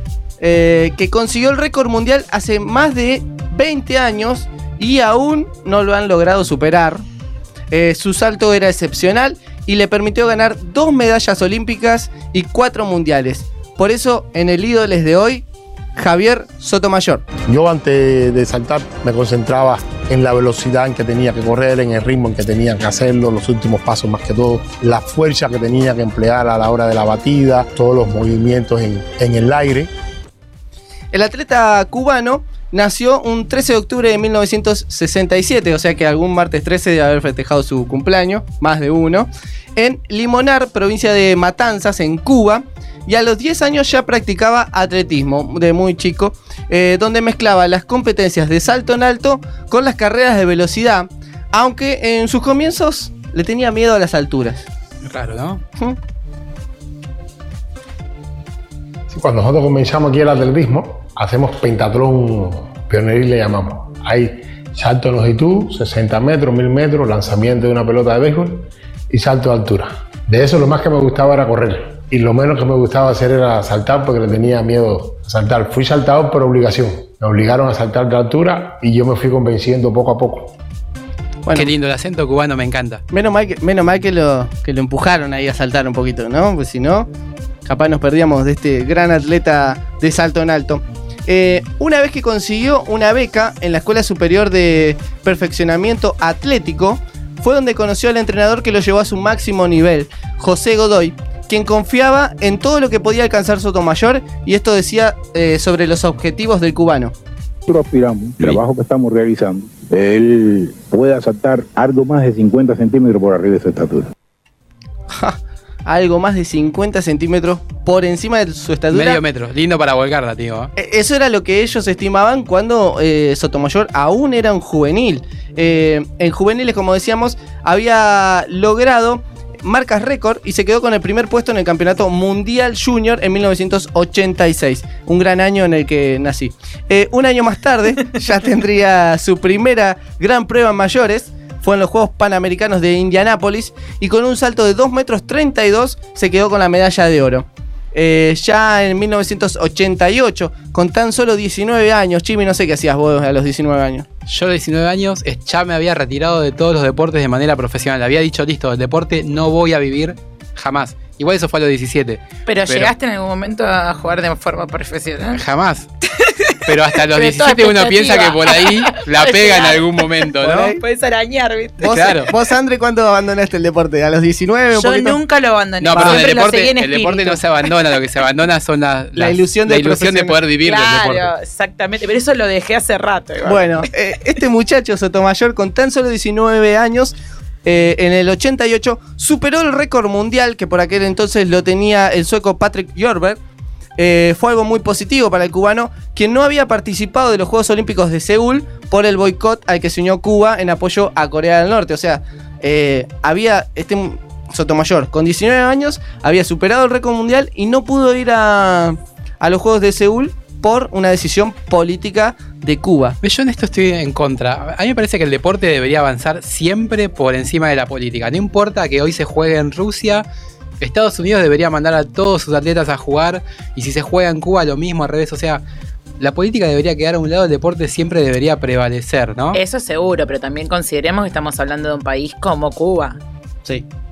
eh, que consiguió el récord mundial hace más de 20 años y aún no lo han logrado superar. Eh, su salto era excepcional y le permitió ganar dos medallas olímpicas y cuatro mundiales. Por eso, en el Ídoles de hoy, Javier Sotomayor. Yo antes de saltar me concentraba en la velocidad en que tenía que correr, en el ritmo en que tenía que hacerlo, los últimos pasos más que todo, la fuerza que tenía que emplear a la hora de la batida, todos los movimientos en, en el aire. El atleta cubano nació un 13 de octubre de 1967, o sea que algún martes 13 de haber festejado su cumpleaños, más de uno, en Limonar, provincia de Matanzas, en Cuba y a los 10 años ya practicaba atletismo de muy chico, eh, donde mezclaba las competencias de salto en alto con las carreras de velocidad, aunque en sus comienzos le tenía miedo a las alturas. Claro, ¿no? Sí, cuando nosotros comenzamos aquí el atletismo, hacemos pentatlón pioneril le llamamos. Hay salto de longitud, 60 metros, 1000 metros, lanzamiento de una pelota de béisbol y salto de altura. De eso lo más que me gustaba era correr y lo menos que me gustaba hacer era saltar porque le tenía miedo a saltar. Fui saltado por obligación. Me obligaron a saltar de altura y yo me fui convenciendo poco a poco. Qué lindo el acento cubano, me encanta. Menos mal, que, menos mal que, lo, que lo empujaron ahí a saltar un poquito, ¿no? Pues si no, capaz nos perdíamos de este gran atleta de salto en alto. Eh, una vez que consiguió una beca en la Escuela Superior de Perfeccionamiento Atlético, fue donde conoció al entrenador que lo llevó a su máximo nivel, José Godoy, quien confiaba en todo lo que podía alcanzar Sotomayor y esto decía eh, sobre los objetivos del cubano. Nosotros aspiramos, el trabajo que estamos realizando, él pueda saltar algo más de 50 centímetros por arriba de su estatura. Algo más de 50 centímetros por encima de su estatura. Medio metro, lindo para volcarla, tío. ¿eh? E, eso era lo que ellos estimaban cuando eh, Sotomayor aún era un juvenil. en juveniles, como decíamos, había logrado marcas récord y se quedó con el primer puesto en el Campeonato Mundial Junior en 1986, un gran año en el que nací. Eh, un año más tarde ya tendría su primera gran prueba en mayores, fue en los Juegos Panamericanos de Indianápolis y con un salto de 2 metros 32 se quedó con la medalla de oro. Eh, ya en 1988, con tan solo 19 años, Chimi, no sé qué hacías vos a los 19 años. Yo a los 19 años ya me había retirado de todos los deportes de manera profesional. Había dicho, listo, el deporte no voy a vivir jamás. Igual eso fue a los 17. Pero, llegaste en algún momento a jugar de forma profesional. Jamás. Pero hasta los 17 uno piensa que por ahí la pega en algún momento, ¿no? Puedes arañar, ¿viste? ¿Vos, claro. ¿Vos, André, cuándo abandonaste el deporte? ¿A los 19? Yo nunca lo abandoné. No, pero el deporte, el deporte no se abandona, lo que se abandona son las, la ilusión, de, la ilusión de poder vivir claro, del deporte. Exactamente, pero eso lo dejé hace rato. Igual. Bueno, eh, este muchacho Sotomayor con tan solo 19 años eh, en el 88 superó el récord mundial que por aquel entonces lo tenía el sueco Patrick Jorberg. Eh, fue algo muy positivo para el cubano, quien no había participado de los Juegos Olímpicos de Seúl por el boicot al que se unió Cuba en apoyo a Corea del Norte. O sea, eh, había este Sotomayor con 19 años, había superado el récord mundial y no pudo ir a, a los Juegos de Seúl por una decisión política de Cuba. Yo en esto estoy en contra. A mí me parece que el deporte debería avanzar siempre por encima de la política. No importa que hoy se juegue en Rusia, Estados Unidos debería mandar a todos sus atletas a jugar y si se juega en Cuba lo mismo al revés. O sea, la política debería quedar a un lado, el deporte siempre debería prevalecer, ¿no? Eso seguro, pero también consideremos que estamos hablando de un país como Cuba. Sí.